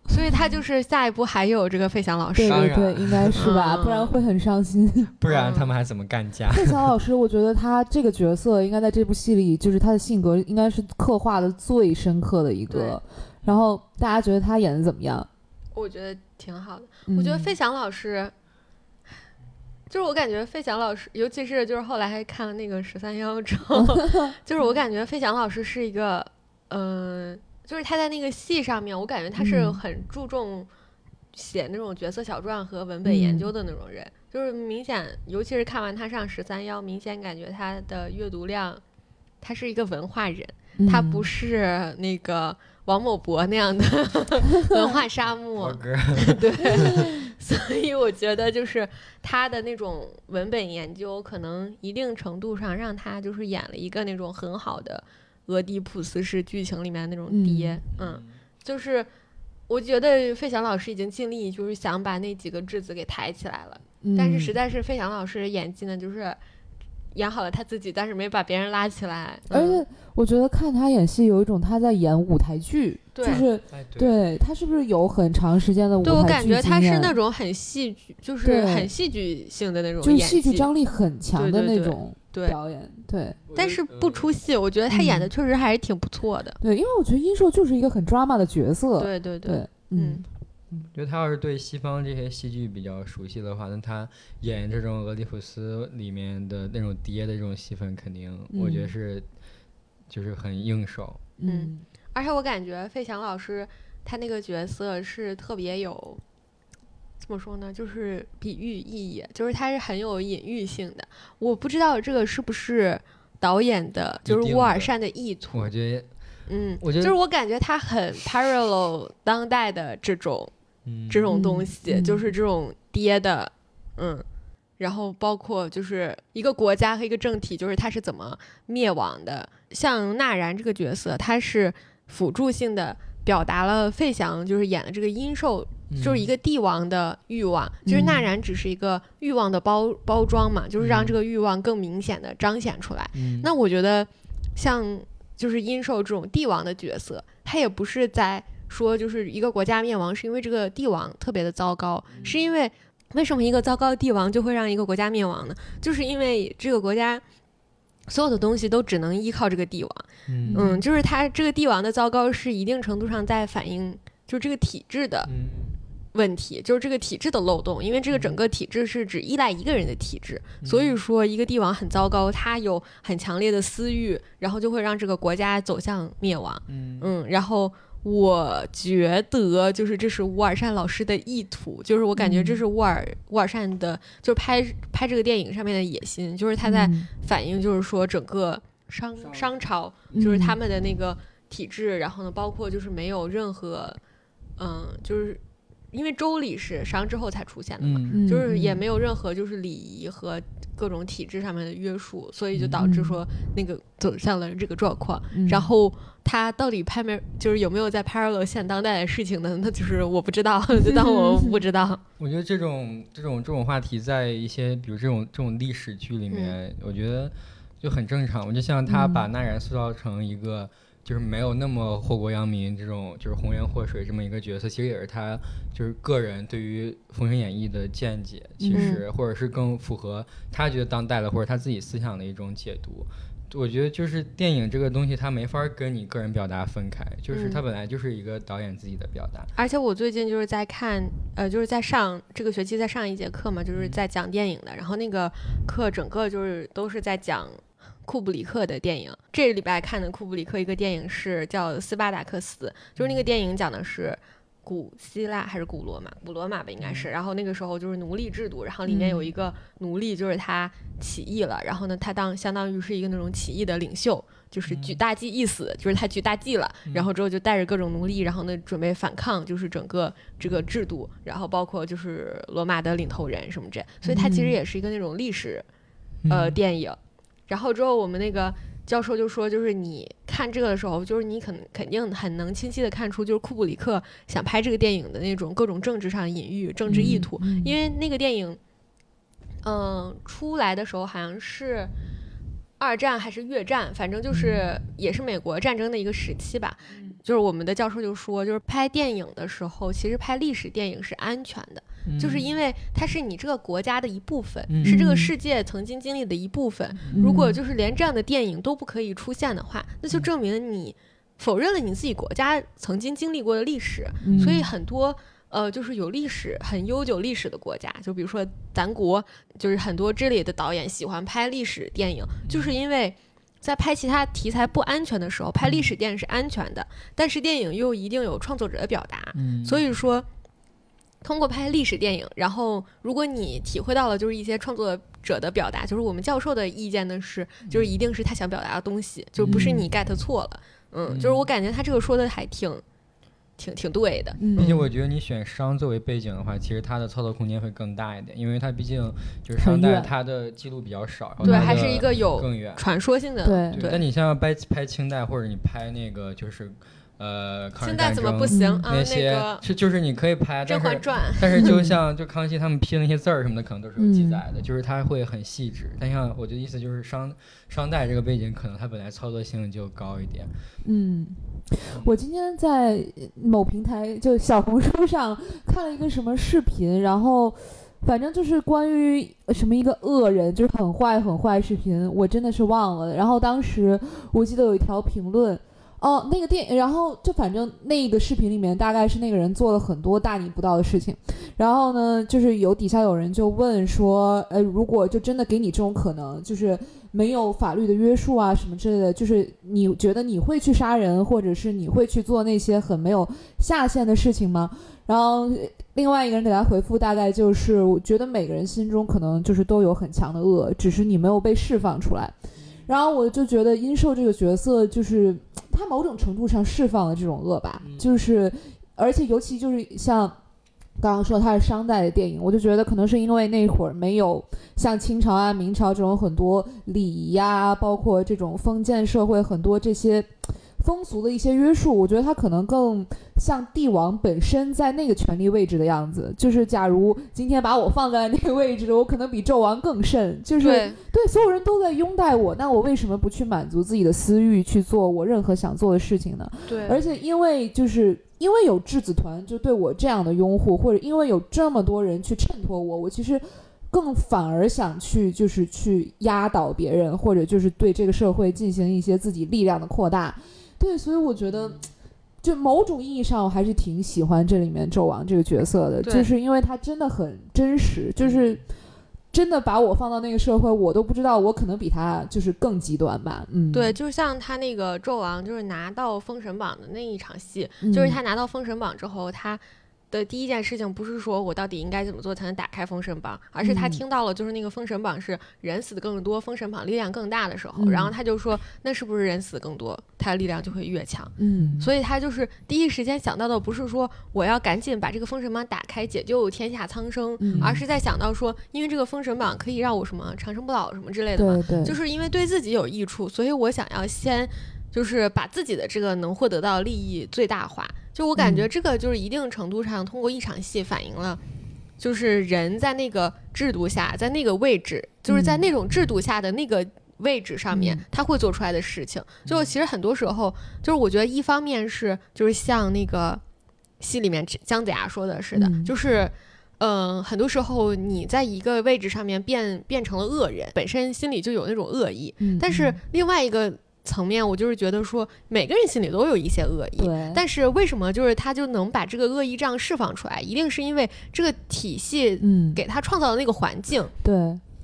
所以他就是下一步还有这个费翔老对师。当对然对，应该 是吧，嗯不然会很 伤心。不然他们还怎么干架？费翔老师，我觉得他这个角色应该在这部戏里，就是他的性格应该是刻画的最深刻的一个对。然后大家觉得他演的怎么样？我觉得挺好的。嗯我觉得费翔老师，就是我感觉费翔老师，尤其是就是后来还看了那个十三幺之 后，就是我感觉费翔老师是一个，嗯、就是他在那个戏上面，我感觉他是嗯很注重写那种角色小传和文本研嗯究的那种人，就是明显，尤其是看完他上十三幺，明显感觉他的阅读量，他是一个文化人，嗯它不是那个王某博那样的 文化沙漠我，哥， 对，所以我觉得就是他的那种文本研究，可能一定程度上让他就是演了一个那种很好的俄狄浦斯式剧情里面那种爹，嗯就是我觉得费翔老师已经尽力就是想把那几个质子给抬起来了，嗯但是实在是费翔老师演技呢，就是演好了他自己，但是没把别人拉起来，而嗯且我觉得看他演戏有一种他在演舞台剧，对就是哎对对他是不是有很长时间的舞台对剧我感觉他经是验那种很戏剧，就是对很戏剧性的那种就是演戏剧技张力很强的对对那对种对。表演，对但是不呃出戏，我觉得他嗯演的确实还是挺不错的。对，因为我觉得殷硕就是一个很 drama 的角色，对对对，对，嗯，觉得他要是对西方这些戏剧比较熟悉的话，那他演这种俄狄浦斯里面的那种爹的这种戏份，肯定我觉得嗯是就是很应手。嗯而且我感觉费翔老师他那个角色是特别有，怎么说呢，就是比喻意义，就是他是很有隐喻性的。我不知道这个是不是导演的，就一是定沃尔的善的意图我。觉得，嗯，我觉就得是我感觉他很 parallel 当代的这种嗯，这种东嗯西，就嗯是这种爹的，嗯，然后包括就是一个国家和一个政体，就是它是怎么灭亡的。像纳然这个角色，他是辅助性的表达了费翔就是演的这个殷寿，就是一个个帝王的欲望，就是纳嗯然只是一个欲望的包包装嘛，就是让这嗯个欲望更明显的彰显出来。嗯那我觉得，像就是殷寿这种帝王的角色，他也不是在说就是一个国家灭亡是因为这个帝王特别的糟糕，是因为为什么一个糟糕的帝王就会让一个国家灭亡呢？就是因为这个国家。所有的东西都只能依靠这个帝王，嗯嗯，就是他这个帝王的糟糕是一定程度上在反映，就是这个体制的嗯问题，就是这个体制的漏洞，因为这个整个体制是只依赖一个人的体制，嗯所以说一个帝王很糟糕，他有很强烈的私欲，然后就会让这个国家走向灭亡。嗯嗯，然后我觉得就是这是乌尔善老师的意图，就是我感觉嗯这是乌尔、乌尔善的，就是拍拍这个电影上面的野心，就是他在嗯反映就是说整个商商商朝就是他嗯们的那个体制，然后呢，包括就是没有任何，嗯，就是因为周礼是商之后才出现的嘛，嗯就是也嗯没有任何就是礼仪和各种体制上面的约束，所以就导致嗯说那个走向了这个状况。嗯然后他到底拍没就是有没有在 parallel 现当代的事情呢？那就是我不知道， 就当我不知道。我觉得这种这种这种话题，在一些比如这种这种历史剧里面，我觉得就很正常。我就像他把纳然塑造成一个。就是没有那么祸国殃民这种，就是红颜祸水这么一个角色，其实也是他就是个人对于《封神演义》的见解，其实、或者是更符合他觉得当代的或者他自己思想的一种解读。我觉得就是电影这个东西，它没法跟你个人表达分开，就是它嗯本来就是一个导演自己的表达。而且我最近就是在看，呃，就是在上这个学期在上一节课嘛，就是在讲电影的，然后那个课整个就是都是在讲库布里克的电影。这个礼拜看的库布里克一个电影是叫《斯巴达克斯》，就是那个电影讲的是。古希腊还是古罗马？古罗马吧，应该是。然后那个时候就是奴隶制度，然后里面有一个奴隶，就是他起义了，然后呢，他当相当于是一个那种起义的领袖，就是举嗯大计一死，就是他举大计了，嗯然后之后就带着各种奴隶，然后呢准备反抗，就是整个这个制度，然后包括就是罗马的领头人什么这，所以它其实嗯也是一个那种历史、呃电影。然后之后我们那个教授就说，就是你看这个的时候，就是你肯肯定很能清晰的看出，就是库布里克想拍这个电影的那种各种政治上的隐喻、政治意图，嗯因为那个电影，嗯、出来的时候好像是二战还是越战，反正就是嗯也是美国战争的一个时期吧。就是我们的教授就说，就是拍电影的时候，其实拍历史电影是安全的，就是因为它是你这个国家的一部分，嗯是这个嗯世界曾经经历的一部分。嗯如果就是连这样的电影都不可以出现的话，那就证明你否认了你自己国家曾经经历过的历史。所嗯以很多呃，就是有历史很悠久历史的国家，就比如说咱国，就是很多这类的导演喜欢拍历史电影，就是因为。在拍其他题材不安全的时候，拍历史电影是安全的，但是电影又一定有创作者的表达，嗯，所以说，通过拍历史电影，然后如果你体会到了就是一些创作者的表达，就是我们教授的意见呢是，嗯就是一定是他想表达的东西，就不是你 get 错了。嗯，嗯就是我感觉他这个说的还挺挺挺对的。嗯并且我觉得你选商作为背景的话，其实它的操作空间会更大一点，因为它毕竟就是商很代远它的记录比较少，然后对，它还的是一个有哦更远。传说性的。对对，对但你像拍拍清代或者你拍那个就是呃抗日清代战怎么争不行嗯啊？那些，个《是就是你可以拍，但甄嬛是传》嗯但是就像就康熙他们批的那些字儿什么的，可能都是有记载的，就是它会很细致。但像我觉得意思就是商商代这个背景，可能它本来操作性就高一点。嗯，我今天在某平台，就小红书上看了一个什么视频，然后反正就是关于什么一个恶人，就是很坏很坏视频，我真的是忘了。然后当时我记得有一条评论。哦，那个电，然后就反正那个视频里面，大概是那个人做了很多大逆不道的事情，然后呢，就是有底下有人就问说，呃，如果就真的给你这种可能，就是没有法律的约束啊什么之类的，就是你觉得你会去杀人，或者是你会去做那些很没有下限的事情吗？然后呃另外一个人给他回复大概就是，我觉得每个人心中可能就是都有很强的恶，只是你没有被释放出来。然后我就觉得殷寿这个角色就是他某种程度上释放了这种恶吧，就是而且尤其就是像。刚刚说他是商代的电影，我就觉得可能是因为那会儿没有像清朝啊、明朝这种很多礼仪呀、包括这种封建社会很多这些风俗的一些约束，我觉得它可能更像帝王本身在那个权力位置的样子。就是假如今天把我放在那个位置，我可能比纣王更甚。就是对对，所有人都在拥戴我，那我为什么不去满足自己的私欲，去做我任何想做的事情呢？对，而且因为就是因为有质子团就对我这样的拥护，或者因为有这么多人去衬托我，我其实更反而想去就是去压倒别人，或者就是对这个社会进行一些自己力量的扩大。对，所以我觉得。就某种意义上，我还是挺喜欢这里面纣王这个角色的，对就是因为他真的很真实，就是真的把我放到那个社会，我都不知道我可能比他就是更极端吧。嗯，对，，就是像他那个纣王，就是拿到封神榜的那一场戏，嗯、就是他拿到封神榜之后，他的第一件事情不是说我到底应该怎么做才能打开封神榜，而是他嗯听到了就是那个封神榜是人死的更多，封神榜力量更大的时候，嗯然后他就说那是不是人死更多，他的力量就会越强？嗯，所以他就是第一时间想到的不是说我要赶紧把这个封神榜打开，解救天下苍生，嗯而是在想到说，因为这个封神榜可以让我什么长生不老什么之类的嘛，对对，就是因为对自己有益处，所以我想要先就是把自己的这个能获得到的利益最大化。就我感觉嗯这个就是一定程度上通过一场戏反映了，就是人在那个制度下，在那个位置，就是在嗯那种制度下的那个。位置上面嗯，他会做出来的事情，就其实很多时候，就是我觉得一方面是，就是像那个戏里面姜子牙说的似的，嗯就是嗯，很多时候你在一个位置上面变变成了恶人，本身心里就有那种恶意。嗯但是嗯另外一个层面，我就是觉得说，每个人心里都有一些恶意。对，但是为什么就是他就能把这个恶意这样释放出来？一定是因为这个体系嗯，给他创造的那个环境，对，嗯